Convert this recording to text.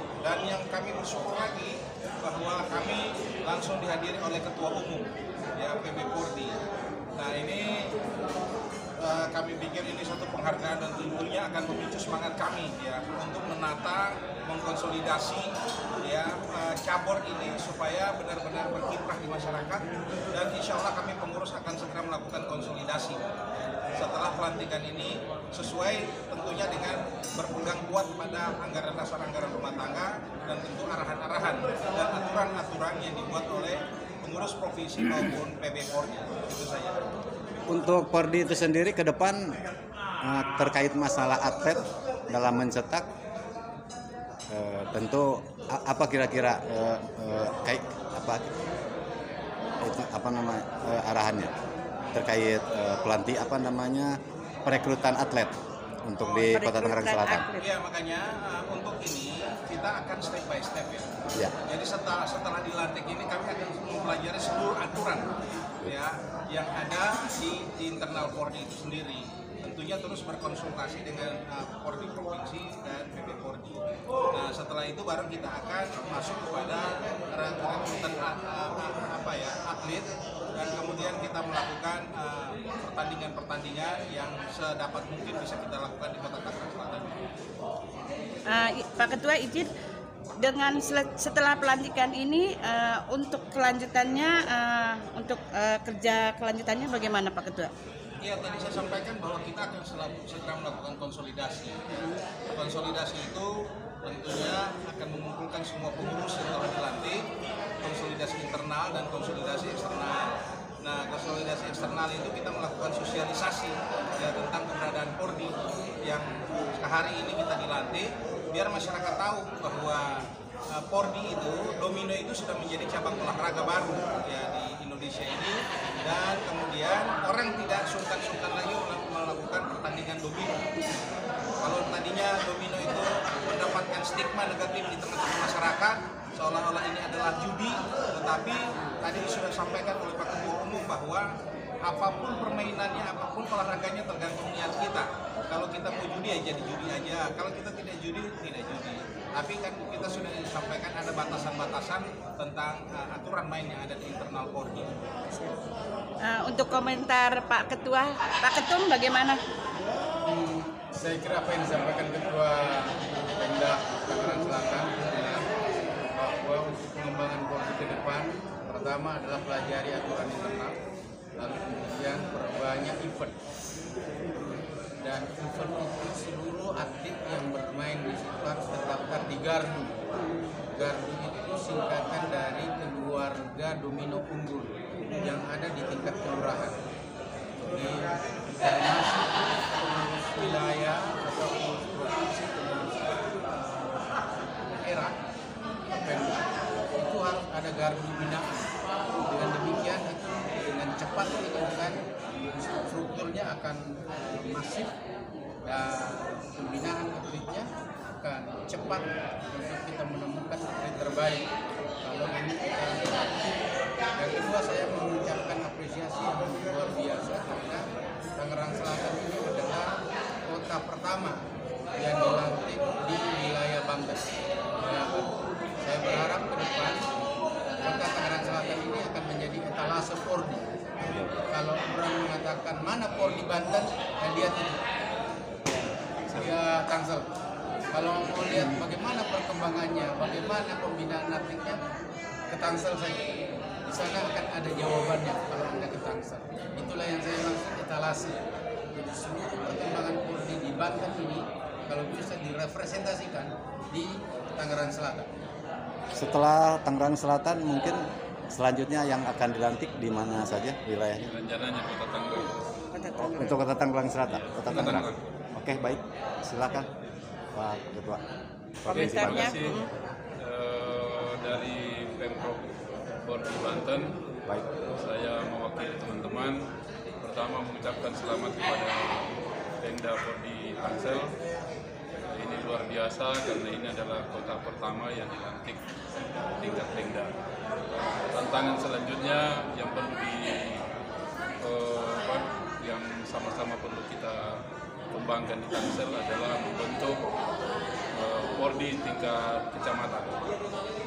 Dan yang kami bersyukur lagi bahwa kami langsung dihadiri oleh ketua umum ya PB Pordi. Nah ini uh, kami pikir ini suatu penghargaan dan tentunya akan memicu semangat kami ya untuk menata, mengkonsolidasi ya uh, cabur ini supaya benar-benar berkiprah di masyarakat. Dan insya Allah kami pengurus akan segera melakukan konsolidasi setelah pelantikan ini sesuai tentunya dengan berpegang kuat pada anggaran dasar anggaran rumah tangga dan tentu arahan-arahan dan aturan-aturan yang dibuat oleh pengurus provinsi maupun PB Pordi itu saja. Untuk Pordi itu sendiri ke depan eh, terkait masalah atlet dalam mencetak eh, tentu apa kira-kira eh, eh, kayak apa apa nama arahannya terkait eh, pelanti apa namanya perekrutan atlet untuk di Kota Tangerang Selatan. atlet. Ya makanya uh, untuk ini kita akan step by step ya. Ya. Jadi setelah setelah dilantik ini kami akan mempelajari seluruh aturan ya yang ada di, di internal Pordi itu sendiri tentunya terus berkonsultasi dengan uh, Pordi provinsi dan PP Pordi. Nah setelah itu baru kita akan masuk kepada re- rekrutan a- a- apa ya atlet dan kemudian kita melakukan uh, pertandingan-pertandingan yang sedapat mungkin bisa kita lakukan di Kota Tangerang Selatan. I- Pak Ketua izin dengan setelah pelantikan ini eh, untuk kelanjutannya eh, untuk eh, kerja kelanjutannya bagaimana Pak Ketua? Iya tadi saya sampaikan bahwa kita akan selalu segera melakukan konsolidasi. Konsolidasi itu tentunya akan mengumpulkan semua pengurus yang telah dilantik, konsolidasi internal dan konsolidasi eksternal. Nah, konsolidasi eksternal itu kita melakukan sosialisasi ya tentang keberadaan Pordi yang hari ini kita dilantik biar masyarakat tahu bahwa uh, Pordi itu domino itu sudah menjadi cabang olahraga baru ya di Indonesia ini dan kemudian orang tidak sungkan-sungkan lagi mel- melakukan pertandingan domino. Kalau tadinya domino itu mendapatkan stigma negatif di tengah-tengah masyarakat seolah-olah ini adalah judi, tetapi tadi sudah sampaikan oleh Pak Umum bahwa apa pun permainannya, apa pun olahraganya tergantung niat kita. Kalau kita mau judi ya jadi judi aja, kalau kita tidak judi tidak judi. Tapi kan kita sudah sampaikan ada batasan-batasan tentang uh, aturan main yang ada di internal Polri. Eh, untuk komentar Pak Ketua, Pak Ketum bagaimana? Hmm, saya kira apa yang disampaikan Ketua Pemda Tangerang Selatan adalah bahwa untuk pengembangan Polri ke depan pertama adalah pelajari aturan internal lalu kemudian perbanyak event. Dan event itu seluruh atlet yang bermain di situ harus terdaftar di Gardu. Gardu itu singkatan dari keluarga domino unggul yang ada di tingkat kelurahan. Jadi termasuk pengurus wilayah atau pengurus provinsi pengurus daerah. Pemda itu harus ada gardu binaan cepat itu kan strukturnya akan masif dan pembinaan atletnya akan cepat untuk kita menemukan atlet terbaik. Kalau ini kita yang kedua saya mengucapkan apresiasi yang luar biasa karena Tangerang Selatan ini adalah kota pertama yang dilantik di wilayah Banten. Ya, saya berharap ke depan kota Tangerang Selatan ini akan menjadi etalase Pordi. Kalau mengatakan mana Pordi Banten, ya lihat itu. Ya Tangsel. Kalau mau lihat bagaimana perkembangannya, bagaimana pembinaan atletnya, ke Tangsel saja. Di sana akan ada jawabannya kalau anda ke Tangsel. Itulah yang saya maksud etalase. Jadi seluruh perkembangan Polri di Banten ini kalau bisa direpresentasikan di Tangerang Selatan. Setelah Tangerang Selatan mungkin selanjutnya yang akan dilantik di mana saja wilayahnya? rencananya kota Tangerang. Kota Oh, untuk Kota Tangerang Selatan, Kota Tangerang. Oke, baik. Silakan Pak Ketua. Provinsi Terima Komentarnya. kasih eh, dari Pemprov Bordi Banten. Baik. Saya mewakili teman-teman. Pertama mengucapkan selamat kepada Pemda Bordi Tangsel. Ini luar biasa karena ini adalah kota pertama yang dilantik tingkat Pemda. Tantangan selanjutnya yang perlu di apa, yang sama-sama perlu kita kembangkan di Tangsel adalah membentuk eh, Pordi tingkat kecamatan.